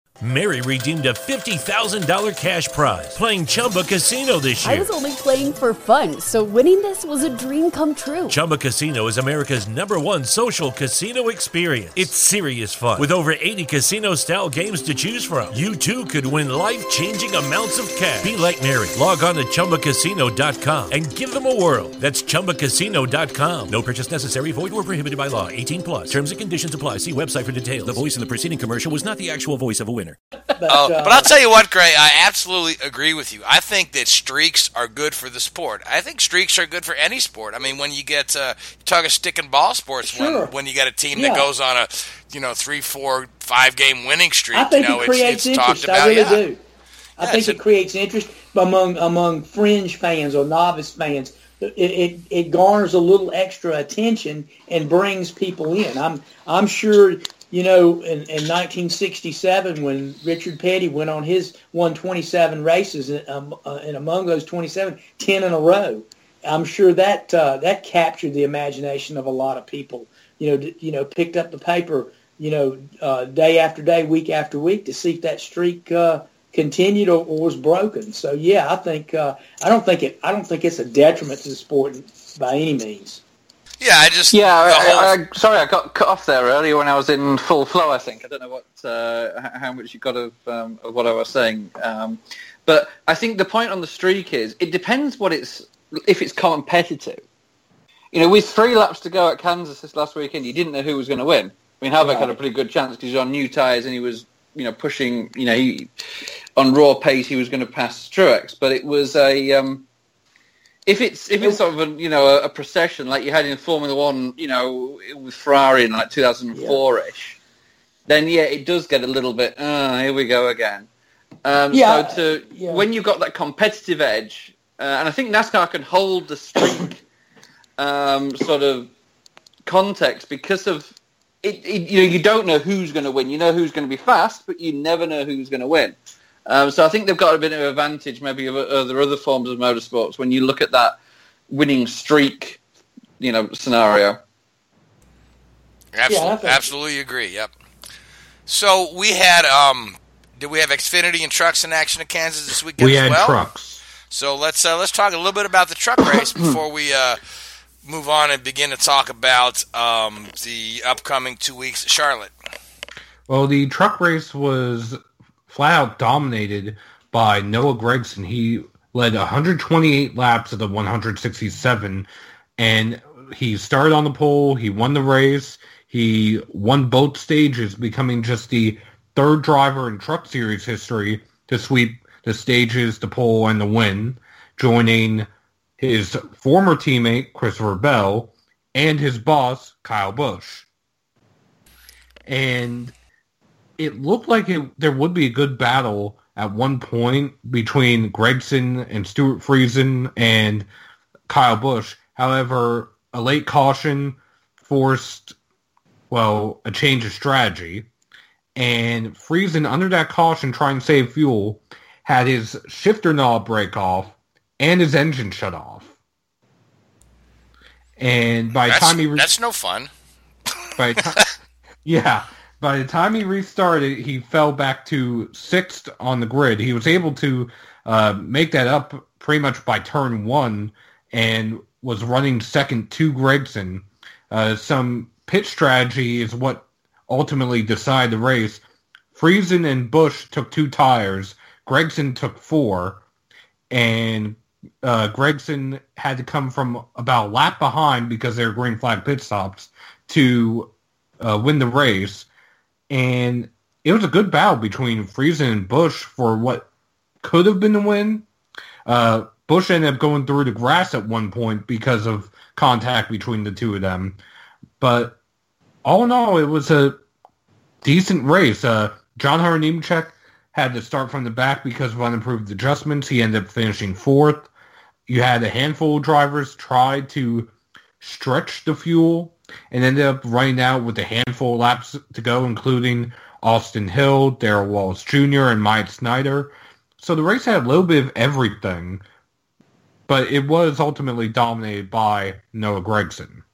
Mary redeemed a $50,000 cash prize playing Chumba Casino this year. I was only playing for fun, so winning this was a dream come true. Chumba Casino is America's number one social casino experience. It's serious fun. With over 80 casino style games to choose from, you too could win life changing amounts of cash. Be like Mary. Log on to chumbacasino.com and give them a whirl. That's chumbacasino.com. No purchase necessary, void or prohibited by law. 18 plus. Terms and conditions apply. See website for details. The voice in the preceding commercial was not the actual voice of a winner. But, Oh, uh, but I'll tell you what, Gray, I absolutely agree with you. I think that streaks are good for the sport. I think streaks are good for any sport. I mean, when you get uh, you talk of stick and ball sports, Sure. when when you got a team Yeah. that goes on a you know three, four, five game winning streak, I think you know, it creates it's, it's talked interest. about. I really yeah. do. I Yeah, think it a- creates interest among among fringe fans or novice fans. It, it it garners a little extra attention and brings people in. I'm I'm sure you know in, in 1967 when Richard Petty went on his 127 races um, uh, and among those 27 10 in a row. I'm sure that uh, that captured the imagination of a lot of people. You know, d- you know, picked up the paper, you know, uh, day after day, week after week to see if that streak uh, continued or, or was broken. So yeah, I think uh, I don't think it I don't think it's a detriment to the sport by any means. Yeah, I just Yeah, the whole- I, I, sorry, I got cut off there earlier when I was in full flow. I think I don't know what uh, how much you got of, um, of what I was saying, um, but I think the point on the streak is it depends what it's if it's competitive. You know, with three laps to go at Kansas this last weekend, you didn't know who was going to win. I mean, Harvick had a pretty good chance because he was on new tyres and he was, you know, pushing. You know, he, on raw pace he was going to pass Truex, but it was a um, if it's if it's sort of a you know a, procession like you had in Formula One, you know, with Ferrari in like 2004 ish, then yeah, it does get a little bit. Uh, here we go again. Um, Yeah, so to yeah. when you've got that competitive edge, uh, and I think NASCAR can hold the streak um, sort of context because of it, it. You know, you don't know who's going to win. You know who's going to be fast, but you never know who's going to win. Um, so I think they've got a bit of advantage, maybe over other other forms of motorsports when you look at that winning streak, you know, scenario. Absolutely, Yeah, absolutely agree. Yep. So we had um, did we have Xfinity and trucks in action at Kansas this weekend We as had well? trucks. So let's uh, let's talk a little bit about the truck race before we uh, move on and begin to talk about um, the upcoming two weeks Charlotte. Well, the truck race was flat out dominated by Noah Gragson. He led 128 laps of the 167, and he started on the pole. He won the race. He won both stages, becoming just the third driver in Truck Series history to sweep the stages, the pole, and the win. joining his former teammate Christopher Bell and his boss Kyle Busch. And it looked like it, there would be a good battle at one point between Gragson and Stewart Friesen and Kyle Busch. However, a late caution forced, well, a change of strategy. And Friesen, under that caution, trying to save fuel, had his shifter knob break off and his engine shut off. And by That's, time he re- that's no fun. by time, yeah, by the time he restarted, he fell back to sixth on the grid. He was able to uh, make that up pretty much by turn one and was running second to Gragson. Uh, some pit strategy is what ultimately decided the race. Friesen and Busch took two tires. Gragson took four, and uh, Gragson had to come from about a lap behind because they were green flag pit stops to uh, win the race. And it was a good battle between Friesen and Busch for what could have been the win. Uh, Busch ended up going through the grass at one point because of contact between the two of them. But all in all, it was a decent race. Uh, John Hunter had to start from the back because of unimproved adjustments. He ended up finishing fourth. You had a handful of drivers try to stretch the fuel and ended up running out with a handful of laps to go, including Austin Hill, Darrell Wallace Jr., and Mike Snyder. So the race had a little bit of everything, but it was ultimately dominated by Noah Gragson.